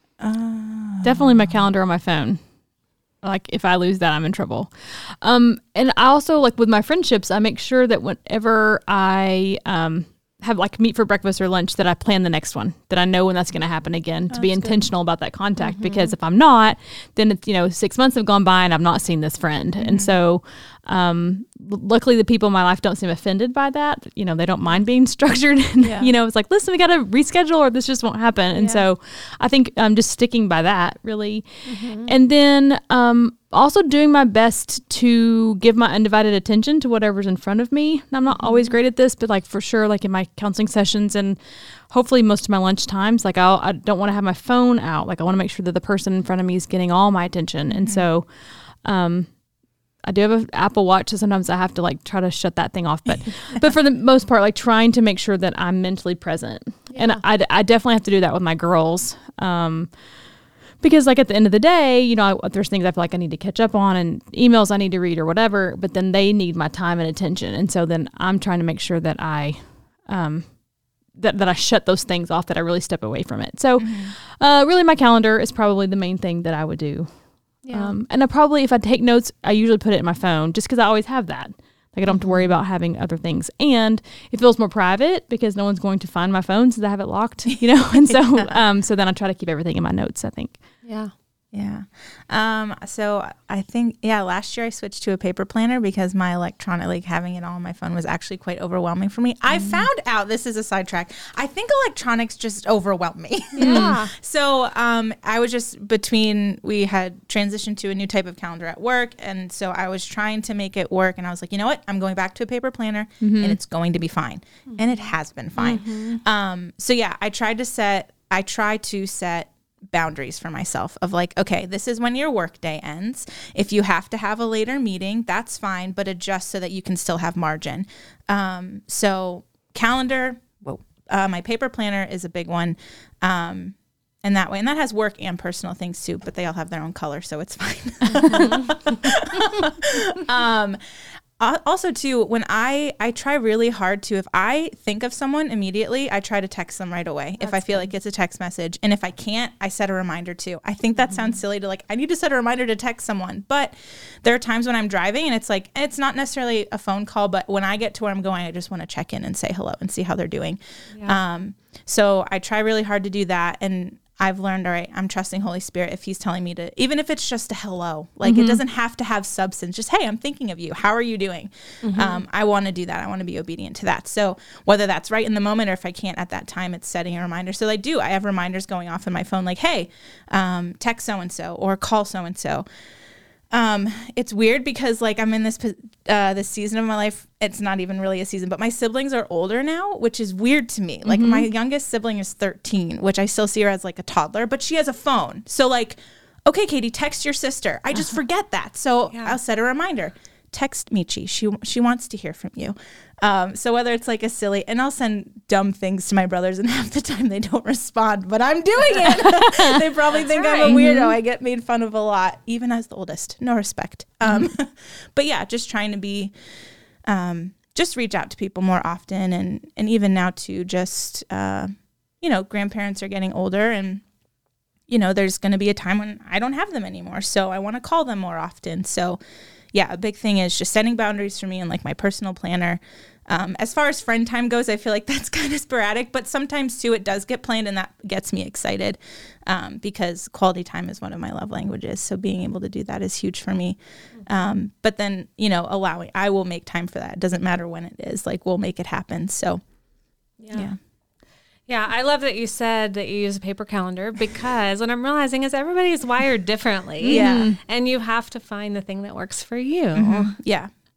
Definitely my calendar on my phone. Like if I lose that, I'm in trouble. Um, and I also like with my friendships, I make sure that whenever I um have like meet for breakfast or lunch, that I plan the next one. That I know when that's going to happen again. To be intentional about that contact, mm-hmm. because if I'm not, then it's you know six months have gone by and I've not seen this friend, and mm-hmm. so um, luckily the people in my life don't seem offended by that. You know, they don't mind being structured. and you know, it's like, listen, we got to reschedule or this just won't happen. And so I think um, just sticking by that really. And then um, also doing my best to give my undivided attention to whatever's in front of me. And I'm not always great at this, but like for sure, like in my counseling sessions and hopefully most of my lunch times, like I'll, I don't want to have my phone out. Like I want to make sure that the person in front of me is getting all my attention. And so, um, I do have an Apple Watch, so sometimes I have to like try to shut that thing off. But but for the most part, like trying to make sure that I'm mentally present, and I, I definitely have to do that with my girls, um, because like at the end of the day, you know, I, there's things I feel like I need to catch up on and emails I need to read or whatever. But then they need my time and attention, and so then I'm trying to make sure that I, um, that that I shut those things off, that I really step away from it. So, uh, really, my calendar is probably the main thing that I would do. Um, and I probably, if I take notes, I usually put it in my phone just because I always have that. Like I don't have to worry about having other things, and it feels more private because no one's going to find my phone since I have it locked, you know. And so, um, so then I try to keep everything in my notes. I think. Yeah. Yeah. Um, so I think, yeah, last year I switched to a paper planner because my electronic, like having it all on my phone was actually quite overwhelming for me. I found out, this is a sidetrack, I think electronics just overwhelm me. Yeah. so um, I was just between, we had transitioned to a new type of calendar at work. And so I was trying to make it work. And I was like, you know what? I'm going back to a paper planner and it's going to be fine. And it has been fine. Um, so yeah, I tried to set, I try to set boundaries for myself of like okay this is when your work day ends. If you have to have a later meeting that's fine but adjust so that you can still have margin. Um, so calendar whoa, uh, my paper planner is a big one um, and that way. And that has work and personal things too but they all have their own color so it's fine. Um, al- also too when i i try really hard to if i think of someone immediately i try to text them right away if i feel like it's a text message. And if i can't i set a reminder too. I think that sounds silly to like i need to set a reminder to text someone. But there are times when i'm driving and it's like it's not necessarily a phone call but when i get to where i'm going i just want to check in and say hello and see how they're doing. Um so i try really hard to do that. And I've learned, all right, I'm trusting Holy Spirit if He's telling me to, even if it's just a hello, like it doesn't have to have substance, just, hey, I'm thinking of you. How are you doing? Um, I want to do that. I want to be obedient to that. So whether that's right in the moment or if I can't at that time, it's setting a reminder. So I do. I have reminders going off in my phone, like, hey, um, text so and so or call so and so. Um, it's weird because like I'm in this uh, this season of my life. It's not even really a season, but my siblings are older now, which is weird to me. Like my youngest sibling is 13, which I still see her as like a toddler, but she has a phone. So like, okay, Katie, text your sister. I just forget that, so I'll set a reminder. Text Michi. She she wants to hear from you. Um, so whether it's like a silly, and I'll send dumb things to my brothers, and half the time they don't respond, but I'm doing it. they probably think I'm a weirdo. I get made fun of a lot, even as the oldest. No respect. Um, but yeah, just trying to be, um, just reach out to people more often, and and even now too, just uh, you know, grandparents are getting older, and you know, there's going to be a time when I don't have them anymore, so I want to call them more often. So yeah, a big thing is just setting boundaries for me and like my personal planner. Um, as far as friend time goes, I feel like that's kind of sporadic, but sometimes too it does get planned, and that gets me excited um, because quality time is one of my love languages. So being able to do that is huge for me. Um, but then you know, allowing I will make time for that. It doesn't matter when it is. Like we'll make it happen. So yeah. Yeah, I love that you said that you use a paper calendar because what I'm realizing is everybody's wired differently. Yeah. And you have to find the thing that works for you. yeah,